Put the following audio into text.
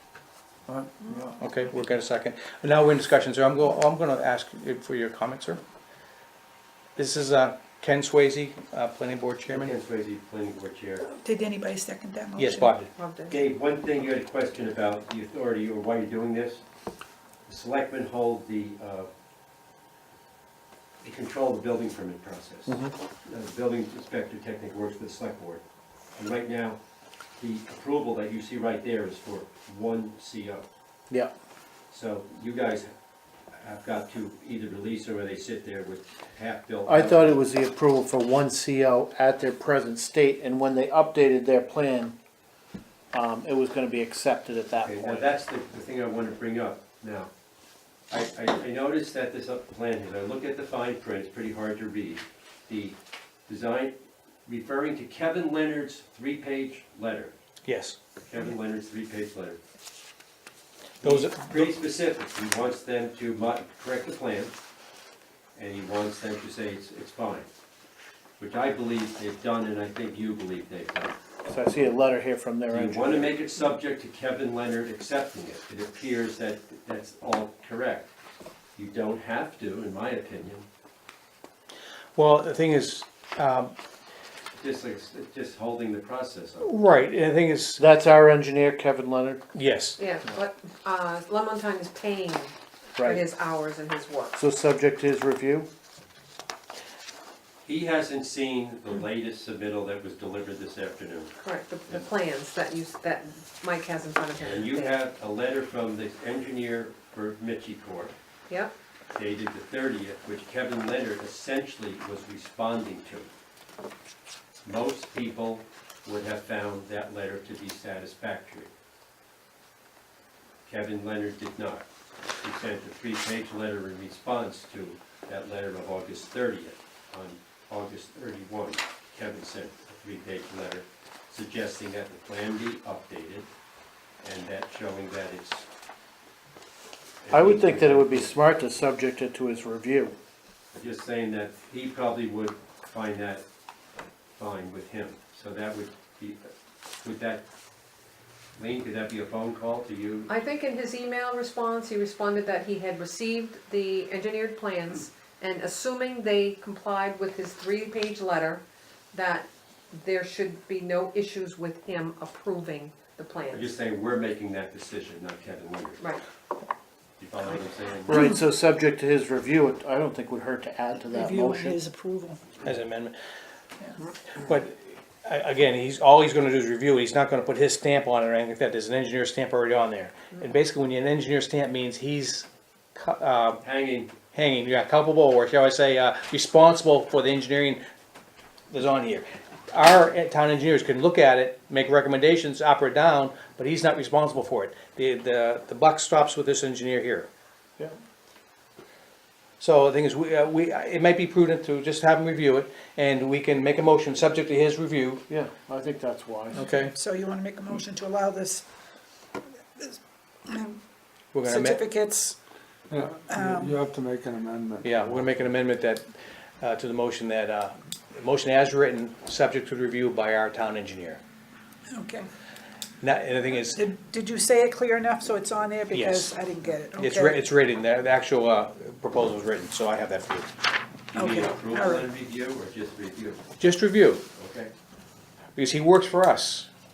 All right, yeah. Okay, we'll get a second. Now we're in discussion, sir. I'm go, I'm gonna ask you for your comment, sir. This is, uh, Ken Swayze, uh, planning board chairman. Ken Swayze, planning board chair. Did anybody second that motion? Yes, Bob. Dave, one thing you had a question about the authority or why you're doing this. The selectmen hold the, uh, they control the building permit process. Mm-hmm. Now, The building inspector technically works for the select board. And right now, the approval that you see right there is for one CO. Yeah. So you guys have got to either release or they sit there with half-built. I thought it was the approval for one CO at their present state, and when they updated their plan, um, it was gonna be accepted at that Okay, now point. that's the, the thing I wanna bring up now. I, I, I noticed that this up plan, here. I look at the fine print, it's pretty hard to read. The design, referring to Kevin Leonard's three-page letter, Yes. Kevin Leonard's three-page letter. Those, are- Pretty specific, he wants them to mo- correct the plan, and he wants them to say it's, it's fine. Which I believe they've done, and I think you believe they've done. So I see a letter here from their Do you want engineer. to make it subject to Kevin Leonard accepting it? It appears that that's all correct. You don't have to, in my opinion, well, the thing is, um, just, like- just holding the process up. right, and the thing is, That's our engineer, Kevin Leonard, yes, Yeah, but, uh, La Montagne is paying for right? his hours and his work. So subject to his review? He hasn't seen the latest submittal that was delivered this afternoon. Correct, the, the plans that you, s- that Mike has in front of him. And you have a letter from the engineer for Mitchie Corp. Yep, dated the thirtieth, which Kevin Leonard essentially was responding to. Most people would have found that letter to be satisfactory. Kevin Leonard did not. He sent a three-page letter in response to that letter of August thirtieth. On August thirty-one, Kevin sent a three-page letter suggesting that the plan be updated and that showing that it's. I would think that it would be smart to subject it to his review. I'm Just saying that he probably would find that fine with him, so that would be, would that, Lean, could that be a phone call to you? I think in his email response, he responded that he had received the engineered plans, and assuming they complied with his three-page letter, that there should be no issues with him approving the I'm plans. just saying, we're making that decision, not Kevin Leonard. Right, You follow what I'm saying? Right, so subject to his review, it- I don't think would hurt to add to that Review and motion. his approval. as an amendment. But, a- again, he's, all he's gonna do is review, it. he's not gonna put his stamp on it or anything like that, there's an engineer stamp already on there. And basically, when you, an engineer stamp means he's, cu- uh, Hanging, hanging, yeah, culpable, or shall I say, uh, responsible for the engineering that's on here. Our uh, town engineers can look at it, make recommendations up or down, but he's not responsible for it. The, the, the buck stops with this engineer here. Yeah. So the thing is, we, uh, we, it might be prudent to just have him review it, and we can make a motion subject to his review, Yeah, I think that's wise. okay? So you wanna make a motion to allow this We're gonna ma- certificates? Yeah, you- you have to make an amendment. Yeah, we're gonna make an amendment that, uh, to the motion that, uh, the motion as written, subject to review by our town engineer. Okay. Not, and the thing is, Did, did you say it clear enough so it's on there? Because Yes. I didn't get it. It's, Okay. wri- it's written, the, the actual, uh, proposal is written, so I have that for you. do you need Okay, approval alright. and review, or just review, Just review, okay? because he works for us.